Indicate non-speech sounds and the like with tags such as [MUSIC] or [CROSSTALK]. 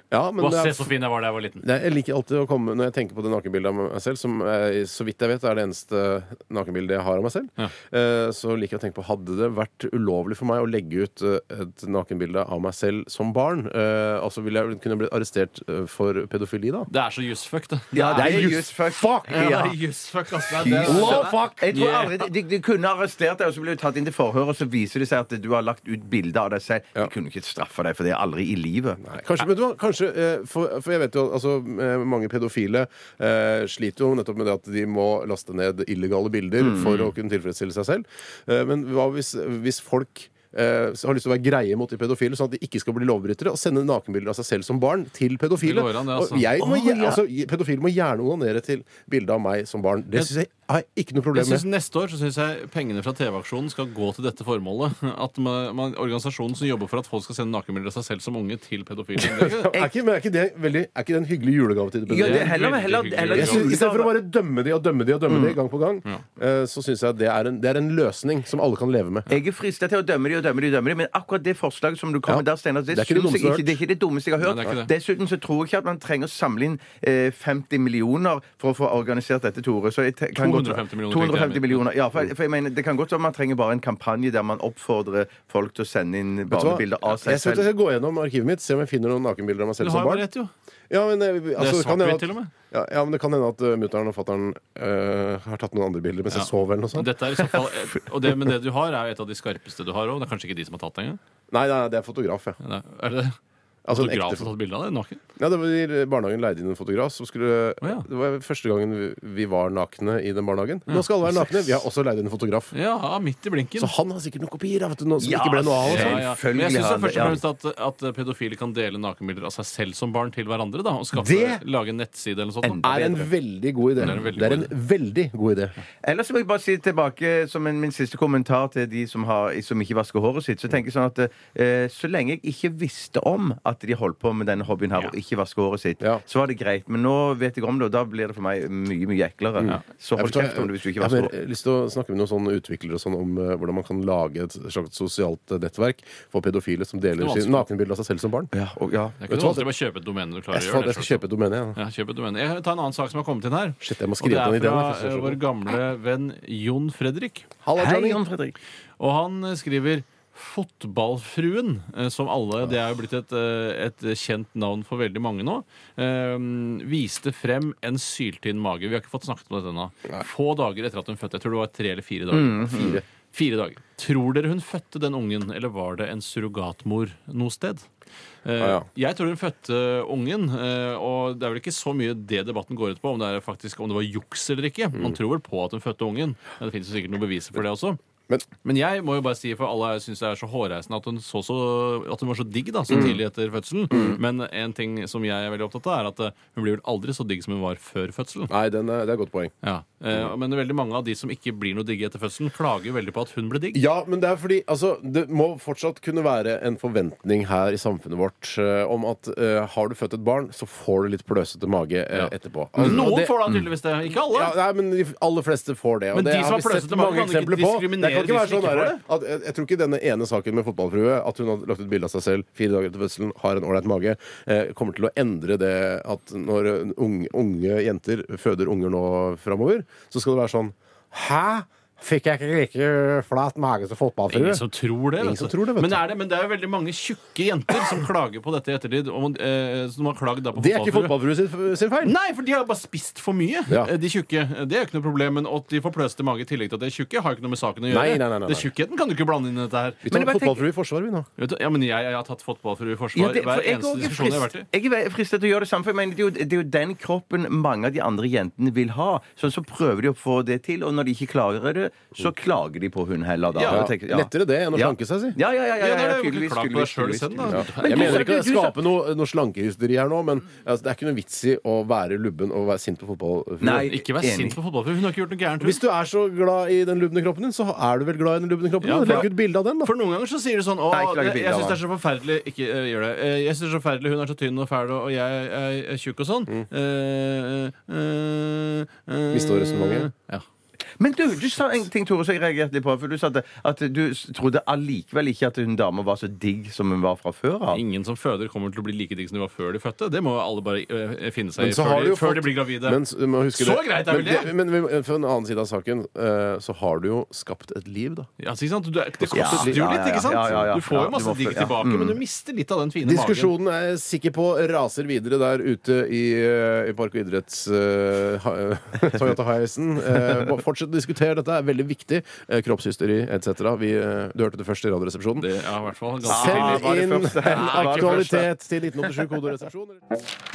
Ja, men Å, det se er så fin jeg var da jeg var liten. Nei, Jeg liker alltid å komme Når jeg tenker på det nakenbildet av meg selv, som eh, så vidt jeg vet er det eneste nakenbildet jeg har av meg selv, Ja. eh, så liker jeg å tenke på hadde det vært ulovlig for meg å legge ut eh, et nakenbilde av meg selv som barn? Eh, altså ville jeg kunne blitt arrestert eh, for pedofili da? Det er så jusfucked, det. Ja, det er just just fuck. Ja, det Ja. er jusfucked, ass. Det er det. Wow, fuck! Jeg tror Yeah. aldri, de, de kunne arrestert deg, og så ble du tatt inn til forhør, og så viser det seg at du har lagt ut bilde av deg selv. De Ja. kunne ikke straffa deg for det aldri i livet. Nei, Kanskje, men du, hva, kanskje eh, for, for jeg vet jo altså, eh, mange pedofile eh, sliter jo nettopp med det at de må laste ned illegale bilder Mm. for å kunne tilfredsstille seg selv. Eh, men hva hvis, hvis folk eh, har lyst til å være greie mot de pedofile, sånn at de ikke skal bli lovbrytere, og sende nakenbilder av seg selv som barn til pedofile? Det går an, det, altså. Og jeg må, Å, gje- ja. altså, je- pedofile må gjerne onanere til bilde av meg som barn. Det syns jeg har jeg ikke noe Jeg problem synes med. Neste år så synes jeg pengene fra TV-aksjonen skal gå til dette formålet. At man, man, Organisasjonen som jobber for at folk skal sende nakenbilder av seg selv som unge til pedofile. Det [LAUGHS] er ikke- Er ikke, men er ikke, det, veldig, er ikke det en hyggelig julegave til de Ja, pedofile? det er heller, heller, Veldig heller hyggelig. Jeg synes, I stedet for å bare dømme de og dømme de og dømme Mm. de gang på gang, eh, så syns jeg at det er, en, det er en løsning som alle kan leve med. Jeg er frista til å dømme de og dømme de, og dømme de men akkurat det forslaget som du kom med Ja. der, Steinar, det, Det er ikke det synes jeg dummeste jeg har ikke- det er ikke det dummeste jeg har hørt. Nei, det er ikke det. Dessuten så tror jeg ikke at man trenger å samle inn eh, 50 millioner for å få organisert dette, Tore. Så jeg te- kan godt- 250 millioner, tenkte jeg. 250 millioner. Ja, Mm. for, for jeg mener, det kan godt være man trenger bare en kampanje der man oppfordrer folk til å sende inn Vet du hva? barnebilder av seg Jeg skal jeg selv. skal gå gjennom arkivet mitt, se om jeg finner noen nakenbilder av meg Du selv har som jo barn. rett, jo. Ja, men, eh, altså, Det er kan hende svart-hvitt at- til og med. Ja, ja, men det kan hende at uh, mutter'n og fatter'n eh, har tatt noen andre bilder mens Ja. jeg sov. eller noe sånt. Dette er i så fall, og det, men det du har, er jo et av de skarpeste du har òg. Det er kanskje ikke de som har tatt det engang? Nei, nei, det er fotograf. Ja. Nei, Er det det? Altså, en Fotograf ekte som har tatt bilde av det? Naken? Ja, det var i Barnehagen leide inn en fotograf. Som skulle, Å, ja. Det var første gangen vi, vi var nakne i den barnehagen. Nå skal alle være nakne. Vi har også leid inn en fotograf. Ja, midt i blinken. Så han har sikkert noen kopier av, vet du, noe som Ja, ikke ble noe av. se. Altså. Ja, ja. Men jeg Selvfølgelig syns har han først det, og ja. fremst at, at pedofile kan dele nakenbilder av seg selv som barn til hverandre. da Og skaffe, Det- lage en nettside eller noe sånt. da. er en veldig god idé. Det er en veldig Det er god en veldig god idé. Ellers så må jeg bare si tilbake som en, min siste kommentar til de som, har, som ikke vasker håret sitt. Så tenker jeg sånn at eh, så lenge jeg ikke visste om at de holdt på med denne hobbyen her, og ikke vasker håret sitt, Ja. så var det greit. Men nå vet jeg om det, og da blir det for meg mye, mye eklere. Så Jeg hold forstår- kjeft om det hvis du ikke jeg har vasker mer håret. lyst til å snakke med noen sånne utviklere og sånn om eh, hvordan man kan lage et slags sosialt eh, nettverk for pedofile som deler Det er sine nakenbilder av seg selv som barn. Ja, og, ja. Det Vet du hva? er ikke noe vanskelig å bare kjøpe et domene du klarer Jeg, å sa gjøre. det, jeg skal kjøpe et domene. jeg, da. Ja, kjøp et domene. Jeg tar en annen sak som har kommet inn her. Shit, jeg må Og det skrive er ned ideen. jeg, fra eh, for vår jeg skjønner. gamle venn Jon Fredrik. Halla, Hei, Johnny. Jon Fredrik. Og han eh, skriver Fotballfruen, eh, som alle Det er jo blitt et, eh, et kjent navn for veldig mange nå. eh, viste frem en syltynn mage. Vi har ikke fått snakket om dette ennå. Få dager etter at hun fødte. Jeg tror det var tre eller fire dager. Mm, Fire. Fire dager. Tror dere hun fødte den ungen, eller var det en surrogatmor noe sted? Eh, Ah, Jeg tror hun fødte ungen, eh, og det er vel ikke så mye det debatten går ut på, om det, er faktisk, om det var juks eller ikke. Mm. Man tror vel på at hun fødte ungen. Men det finnes jo sikkert noen beviser for det også. Men Men jeg må jo bare si, for alle syns det er så hårreisende at hun, så så, at hun var så digg da, Mm. så tidlig etter fødselen. Men en ting som jeg er veldig opptatt av, er at eh, hun blir vel aldri så digg som hun var før fødselen. nei, den er, det er et godt poeng. Ja. Eh, Mm. Men veldig mange av de som ikke blir noe digge etter fødselen, klager jo veldig på at hun ble digg. Ja, men det er fordi altså, Det må fortsatt kunne være en forventning her i samfunnet vårt eh, om at eh, har du født et barn, så får du litt pløsete mage eh, Ja. etterpå. Noen og det- Mm. får da tydeligvis det, ikke alle. Ja, nei, men De aller fleste får det. Og Men det de som har pløsete mage, kan ikke diskriminere Det kan ikke de være som sånn ikke der, får det. at, jeg, jeg tror ikke denne ene saken med fotballfrue, at hun har lagt ut bilde av seg selv fire dager etter fødselen, har en ålreit mage, eh, kommer til å endre det at når eh, unge, unge jenter føder unger nå framover, så skal det være sånn Hæ? Fikk jeg ikke like flat mage som fotballfrue? Ingen som tror det. Ingen vet som du. tror det, vet men, du. er det, men det er jo veldig mange tjukke jenter som klager på dette i ettertid. Og, eh, som har klagd da på Det er ikke fotballfrue. fotballfrue sin, sin feil! Nei, for de har bare spist for mye. Ja. Eh, De tjukke. Det er jo ikke noe problem. Men at de får pløsete mage i tillegg til at de er tjukke, har jo ikke noe med saken å gjøre. Nei, nei, nei, nei, Det er tjukkheten kan du ikke blande inn i dette her. Vi Men tar jeg bare tenker- fotballfrue i forsvar, vi nå. Vet du, ja, men jeg, jeg har tatt fotballfrue i forsvar Ja, det- for hver jeg eneste også er diskusjon jeg har vært i. frist- Jeg er fristet til å gjøre det samme, for jeg mener, det, er jo, det er jo den kroppen mange av de andre jentene vil ha. Så, så prøver de å få det til, og når de ikke klarer det, så klager de på hun heller. Da. Ja, Jeg tenker- Lettere det enn å Ja. slanke seg, si. Ja, Ja, ja, ja. ja, ja, det er det. Du kan tydeligvis, klage på deg tydeligvis, sjøl tydeligvis, selv, da. tydeligvis. jeg Ja. du mener sa- ikke å du sa- skape noe, noe slankehysteri her nå, men altså, det er ikke noe vits i å være lubben og være sint på fotball. Nei. Ikke vær Enig. sint på fotballfrue. Hun har ikke gjort noe gærent. hun. Hvis du er så glad i den lubne kroppen din, så er du vel glad i den lubne kroppen? Ja, din? for- Legg ut bilde av den, da. For noen ganger så sier du sånn Å, Nei, ikke lage jeg, jeg bilder av syns det er så forferdelig Ikke eh, gjør det. Eh, Jeg syns det er så forferdelig Hun er så tynn og fæl, og jeg er, er tjukk og sånn. Mm. Mistet du resonnementet? eh, Ja. Men du, du sa en ting, Tore, som jeg reagerte litt på. For du sa at, at du s- trodde allikevel ikke at hun dama var så digg som hun var fra før av. Ingen som føder, kommer til å bli like digg som de var før de fødte. Det må jo alle bare eh, finne seg i Men så før, har du de, jo før fått- de blir gravide. Men s- du må huske Så det. greit er vel men det? Men, vi- for en annen side av saken, eh, så har du jo skapt et liv, da. Ja, så ikke sant? Du, er- det Ja, koster jo ja, ja, litt, ikke sant? ja, ja, ja. Du får Ja, jo masse du må Mm. digg fø- ja. tilbake, men du mister litt av den fine magen. Diskusjonen er jeg sikker på raser videre der ute i, eh, i Park og idretts eh, [LAUGHS] ha- Toyota Hiacen. Eh, bare fortsett å diskutere dette, er veldig viktig. Eh, kroppshysteri etc. Vi, eh, du hørte det først i Radioresepsjonen. Det er i hvert fall ganske Ah, Send var det inn en første? Ah, var det aktualitet til 1987 koderesepsjon.